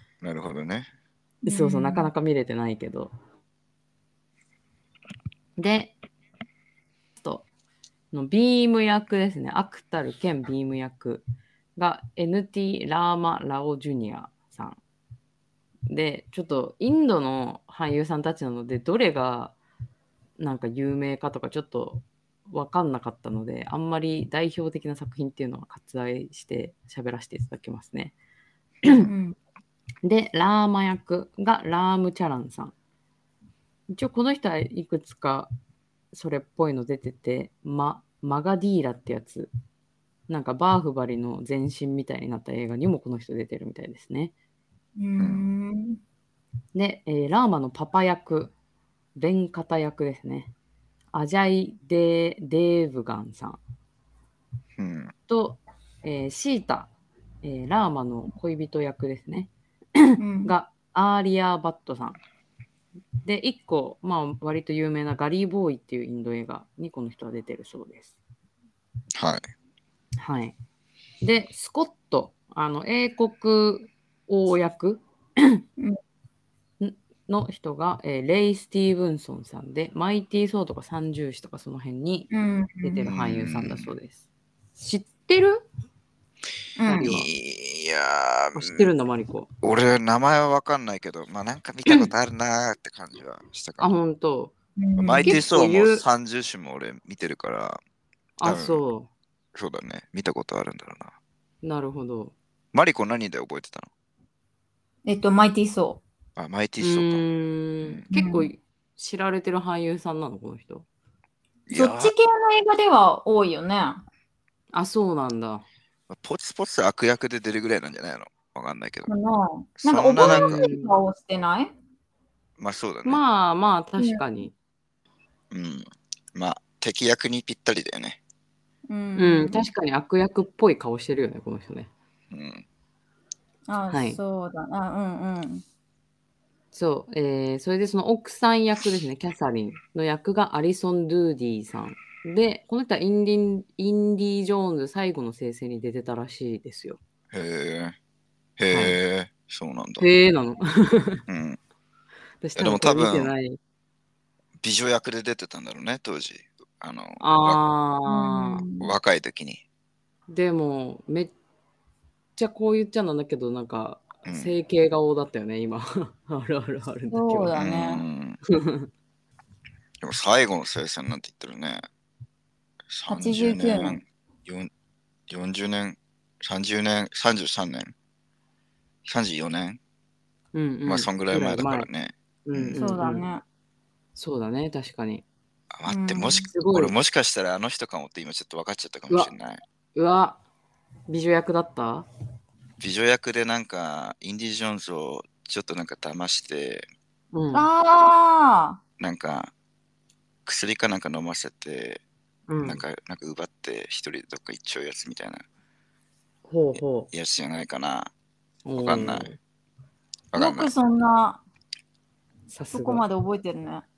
なるほどね。そうそうなかなかか見れてないけどであとのビーム役ですねアクタル兼ビーム役が NT ラーマ・ラオ・ジュニアさんでちょっとインドの俳優さんたちなのでどれがなんか有名かとかちょっと分かんなかったのであんまり代表的な作品っていうのは割愛して喋らせていただきますね。うんで、ラーマ役がラームチャランさん。一応この人はいくつかそれっぽいの出てて、ママガディーラってやつ。なんかバーフバリの前身みたいになった映画にもこの人出てるみたいですね。うんで、えーラーマのパパ役、レンカタ役ですね。アジャイ・デー・デーブガンさん。うん。と、えーシータ、えーラーマの恋人役ですね、うん、がアーリア・バットさん。で、1個、まあ、割と有名なガリー・ボーイっていうインド映画にこの人は出てるそうです。はい。はい。で、スコット、あの英国王役の人が、えーレイ・スティーブンソンさんで、マイティー・ソーとか三重士とかその辺にうん、出てる俳優さんだそうです。知ってるうん今いやー、知ってるんだ、マリコ。俺、名前はわかんないけど、まあなんか見たことあるなーって感じはしたかあ、も。ほんと。うんマイティーソー結構言もう30種も俺見てるから、あ、うんそそうだね。見たことあるんだろうな。う。なるほど。マリコ何で覚えてたえっと、マイティーソのあ、マイテうィーソーか。ーん結構知られてる俳優さんなの、この人。ー。いそやっち系の映画では多いよね。あ、そうなんだ。ーポツポツ悪役で出るぐらいなんじゃないのわかんないけど。かなそなんんなか覚なえんやかすい顔してないまあそうだね。まあまあ、確かに。うん。まあ、敵役にぴったりだよね。ううん、確かに悪役っぽい顔してるよね、この人ね。うん。あ、はいそうだな。うんうん。そう、えーそれでその奥さん役ですね、キャサリンの役がアリソン・ドゥーディーさん。で、この人はインディンインディ・ジョーンズ最後の生成に出てたらしいですよ。へえ。へえ、そうなんだ。へえなうの。ん。 私えでも多分これ見てない。美女役で出てたんだろうね、当時。あの、わあー、若い時に。でも、めっちゃこう言っちゃなんだけど、なんか、うん整形顔だったよね、今。 あるあるあるんだけど。そうだねん。でも最後の生産なんて言ってるね。 89 30年、よん40年、30年、33年、34年、うんうんまあそんぐらい前だからね。ぐらい前そうだ。ね。そうだね、確かに。あ待って、うんもし、すごい俺もしかしたらあの人かもって今ちょっと分かっちゃったかもしれない。うわ、美女役だった美女役でなんか、インディ・ジョーンズをちょっとなんか騙して、うん。ああなんか、薬かなんか飲ませて、うんなんか、なんか奪って一人でどっか行っちゃうやつみたいなほうほやつじゃないかな。う。わかんない。わかよんなくい。そんな、うん。さすそが。こまで覚えてるね。